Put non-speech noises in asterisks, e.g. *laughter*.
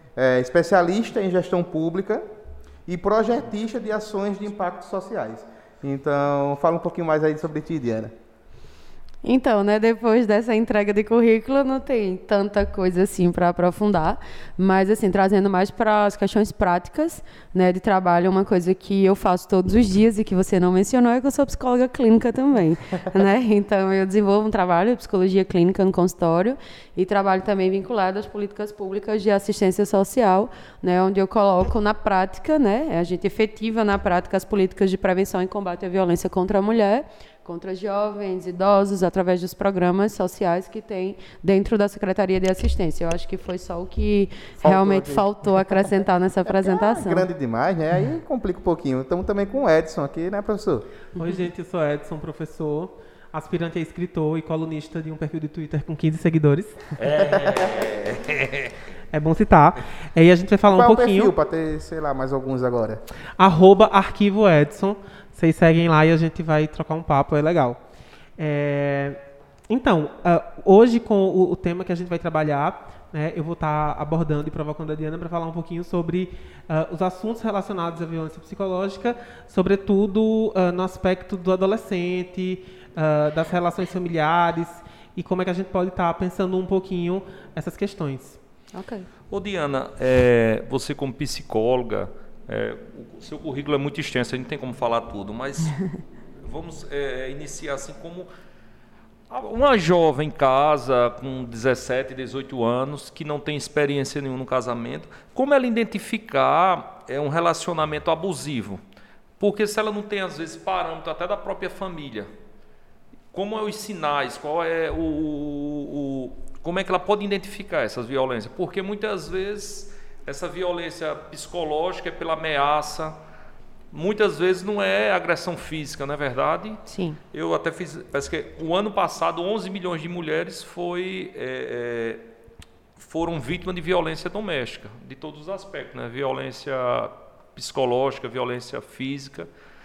é especialista em gestão pública e projetista de ações de impactos sociais. Então, fala um pouquinho mais aí sobre ti, Diana. Então, né, depois dessa entrega de currículo, não tem tanta coisa assim para aprofundar, mas assim, trazendo mais para as questões práticas, né, de trabalho, uma coisa que eu faço todos os dias e que você não mencionou é que eu sou psicóloga clínica também, *laughs* né? Então, eu desenvolvo um trabalho de psicologia clínica no consultório e trabalho também vinculado às políticas públicas de assistência social, né, onde eu coloco na prática, né, a gente efetiva na prática as políticas de prevenção e combate à violência contra a mulher contra jovens, idosos, através dos programas sociais que tem dentro da Secretaria de Assistência. Eu acho que foi só o que faltou realmente aqui. faltou acrescentar nessa *laughs* é, é apresentação. É grande demais, né? Aí complica um pouquinho. Estamos também com o Edson aqui, né, professor? Oi, gente, eu sou Edson, professor aspirante a escritor e colunista de um perfil de Twitter com 15 seguidores. É, *laughs* é bom citar. Aí a gente vai falar Qual um pouquinho. É o perfil para ter, sei lá, mais alguns agora? Arroba Arquivo Edson. Vocês seguem lá e a gente vai trocar um papo, é legal. É, então, uh, hoje com o, o, tema que a gente vai trabalhar, né, eu vou estar tá abordando e provocando a Diana para falar um pouquinho sobre uh, os assuntos relacionados à violência psicológica, sobretudo uh, no aspecto do adolescente, das relações familiares e como é que a gente pode estar tá pensando um pouquinho essas questões. Ok. Ô Diana, é, você como psicóloga, é, o seu currículo é muito extenso, a gente não tem como falar tudo, mas *laughs* vamos é, iniciar assim como uma jovem em casa com 17, 18 anos que não tem experiência nenhuma no casamento, como ela identificar é, um relacionamento abusivo? Porque se ela não tem às vezes parâmetro até da própria família, como é os sinais, qual é o, o, o como é que ela pode identificar essas violências? Porque muitas vezes essa violência psicológica é pela ameaça. Muitas vezes não é agressão física, não é verdade? Sim. Eu até fiz, parece que o ano passado 11 milhões de mulheres foi, é, é, foram vítimas de violência doméstica, de todos os aspectos, né? Violência psicológica, violência física.